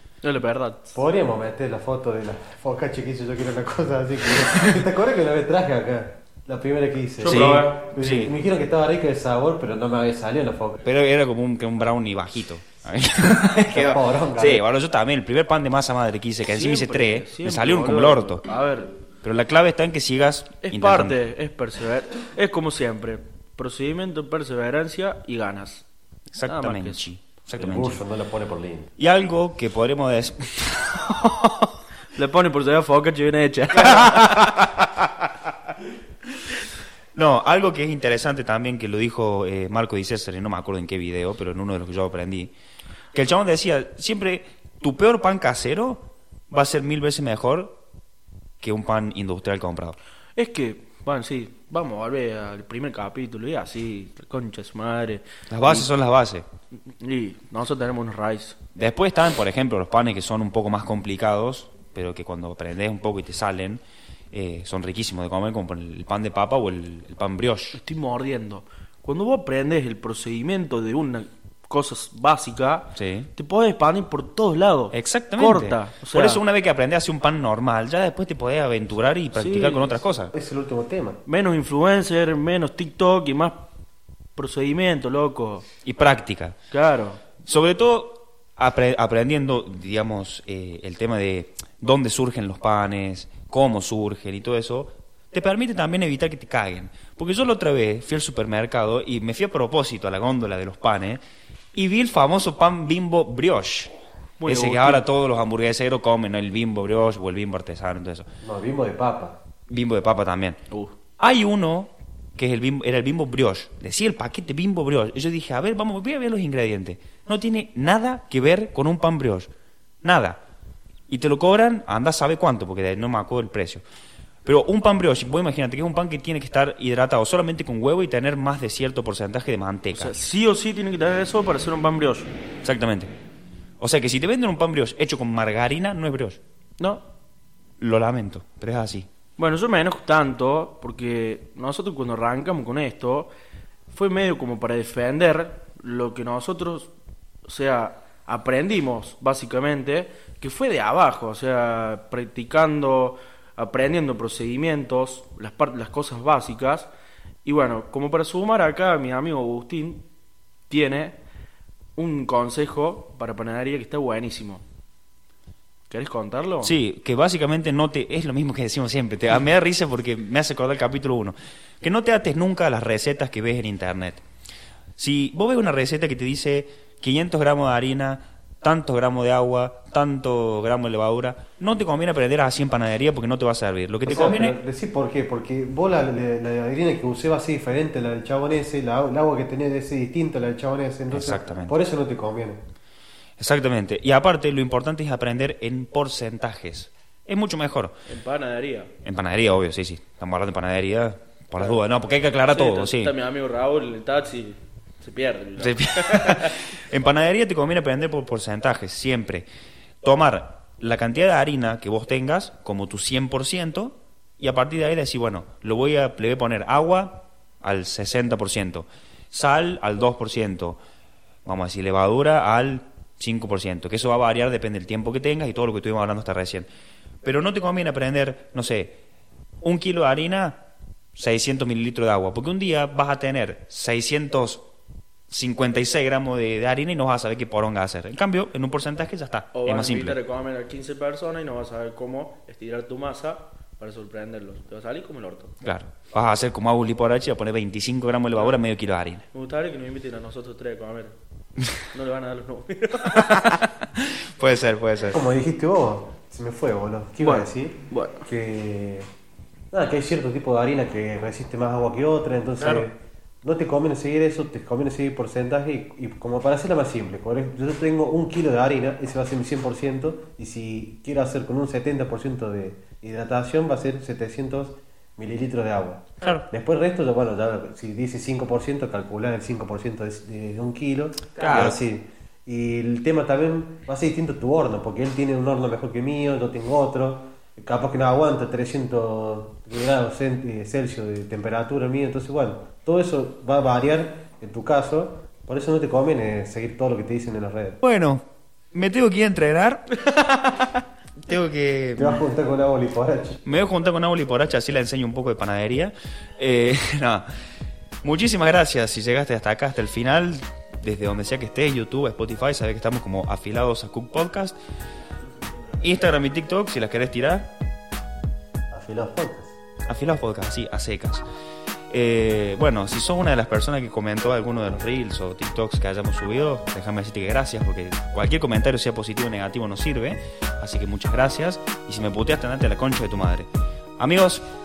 no es la verdad. Podríamos meter la foto de la foca chiquillo, yo quiero una cosa así que. ¿Te acuerdas que la vez traje acá? La primera que hice. Yo Sí. probé. Me, sí. me dijeron que estaba rico de sabor, pero no me había salido la foca. Pero era como un, que un brownie bajito. Quedó- poronga, sí, eh. bueno, yo también. El primer pan de masa madre que hice, que encima hice Siempre, tres, ¿eh? me siempre, salieron como el boludo. orto. A ver, Pero la clave está en que sigas Es intentando. parte, es perseverar. Es como siempre. Procedimiento, perseverancia y ganas. Nada más que Exactamente. eso. Exactamente. no lo pone por link. Y algo que podremos decir. Le pone por ser foca bien hecha. No, algo que es interesante también que lo dijo eh, Marco Di César, y no me acuerdo en qué video, pero en uno de los que yo aprendí, que el chabón decía, siempre tu peor pan casero va a ser mil veces mejor que un pan industrial comprado. Es que, bueno, sí, vamos a volver al primer capítulo y así, la concha de su madre. Las bases son las bases. Y nosotros tenemos unos rice. Después están, por ejemplo, los panes que son un poco más complicados, pero que cuando aprendes un poco y te salen, eh, son riquísimos de comer, como el pan de papa o el, el pan brioche. Estoy mordiendo. Cuando vos aprendes el procedimiento de una cosa básica, Sí. te podés expandir por todos lados. Exactamente. Corta. O sea, Por eso una vez que aprendes a hacer un pan normal, ya después te podés aventurar y practicar Sí. con otras cosas. Es el último tema. menos influencer, menos TikTok y más procedimiento, loco. Y práctica. Claro. Sobre todo apre- aprendiendo, digamos, eh, el tema de dónde surgen los panes, cómo surgen y todo eso, te permite también evitar que te caguen. Porque yo la otra vez fui al supermercado y me fui a propósito a la góndola de los panes y vi el famoso pan bimbo brioche. Muy ese que útil. ahora todos los hamburgueseros comen, ¿no? el bimbo brioche o el bimbo artesano, todo eso. No, vimos de papa. Bimbo de papa también. Uh. Hay uno que es el bimbo, era el bimbo brioche. Decía el paquete bimbo brioche. Y yo dije, a ver, vamos, voy a ver los ingredientes. No tiene nada que ver con un pan brioche. Nada. Y te lo cobran, anda sabe cuánto, porque de- no me acuerdo el precio. Pero un pan brioche, vos imagínate que es un pan que tiene que estar hidratado solamente con huevo y tener más de cierto porcentaje de O manteca. sea, sí o sí tiene que tener eso para hacer un pan brioche. Exactamente. O sea que si te venden un pan brioche hecho con margarina, no es brioche. ¿No? Lo lamento, pero es así. Bueno, yo me enojo tanto porque nosotros cuando arrancamos con esto fue medio como para defender lo que nosotros, o sea, aprendimos básicamente, que fue de abajo, o sea, practicando, aprendiendo procedimientos, las, par- las cosas básicas. Y bueno, como para sumar acá, mi amigo Agustín tiene un consejo para panadería que está buenísimo. ¿Querés contarlo? Sí, que básicamente no te. Es lo mismo que decimos siempre. Te, me da risa porque me hace acordar el capítulo 1. Que no te ates nunca a las recetas que ves en internet. Si vos ves una receta que te dice 500 gramos de harina, tantos gramos de agua, tantos gramos de levadura, no te conviene aprender a 100 panadería porque no te va a servir. Lo que te O sea, conviene. pero Decí por qué, porque vos la, la, la harina que usé va a ser diferente a la del chabón ese, la, el agua que tenés es distinta a la del chabón ese, entonces Exactamente. por eso no te conviene. Exactamente. Y aparte, lo importante es aprender en porcentajes. Es mucho mejor. En panadería. En panadería, obvio, sí, sí. Estamos hablando de panadería. Por las dudas, no, porque hay que aclarar todo, está- sí. Está mi amigo Raúl en el taxi, se pierde. ¿no? Se pi- en panadería te conviene aprender por porcentajes, siempre. Tomar la cantidad de harina que vos tengas como tu 100% y a partir de ahí decir, bueno, lo voy a, le voy a poner agua al 60%, sal al 2%, vamos a decir levadura al 5%, que eso va a variar depende del tiempo que tengas y todo lo que estuvimos hablando hasta recién. Pero no te conviene aprender, no sé, un kilo de harina, 600 mililitros de agua. Porque un día vas a tener 656 gramos de, de harina y no vas a saber qué poronga hacer. En cambio, en un porcentaje ya está. O es vas más a invitar a simple. comer a 15 personas y no vas a saber cómo estirar tu masa para sorprenderlos. Te va a salir como el orto. Claro. Vas a hacer como hago Liporachi, a poner 25 gramos de levadura, medio kilo de harina. Me gustaría que nos inviten a nosotros tres a comer. No le van a dar los números. Puede ser, puede ser. Como dijiste vos, se me fue, boludo. ¿Qué iba a Bueno, decir? bueno. Que, nada, que hay cierto tipo de harina que resiste más agua que otra, entonces Claro. no te conviene seguir eso, te conviene seguir porcentaje y, y como para hacerla más simple, por ejemplo, yo tengo un kilo de harina, ese va a ser mi 100% y si quiero hacer con un 70% de hidratación va a ser 700 mililitros de agua. Claro. Después el resto, ya, bueno, ya, si dice 5%, calcular el 5% de, de un kilo. Claro. Y así. Y el tema también va a ser distinto tu horno, porque él tiene un horno mejor que mío, yo tengo otro. Capaz que no aguanta 300 grados cen- eh, Celsius de temperatura mía, entonces bueno, todo eso va a variar en tu caso, por eso no te conviene seguir todo lo que te dicen en las redes. Bueno, me tengo que ir a entrenar. tengo que. Te vas a juntar con agua liporacha. Me voy a juntar con Auli Poracha, así le enseño un poco de panadería. Eh, nada. Muchísimas gracias si llegaste hasta acá, hasta el final. Desde donde sea que estés, YouTube, Spotify, sabes que estamos como afilados a Cook Podcast. Instagram y TikTok, si las querés tirar. Afilados podcasts. Afilados Podcast, así, a secas. Eh, bueno, si sos una de las personas que comentó alguno de los reels o TikToks que hayamos subido, déjame decirte que gracias, porque cualquier comentario, sea positivo o negativo, nos sirve. Así que muchas gracias. Y si me puteaste, andate a la concha de tu madre. Amigos,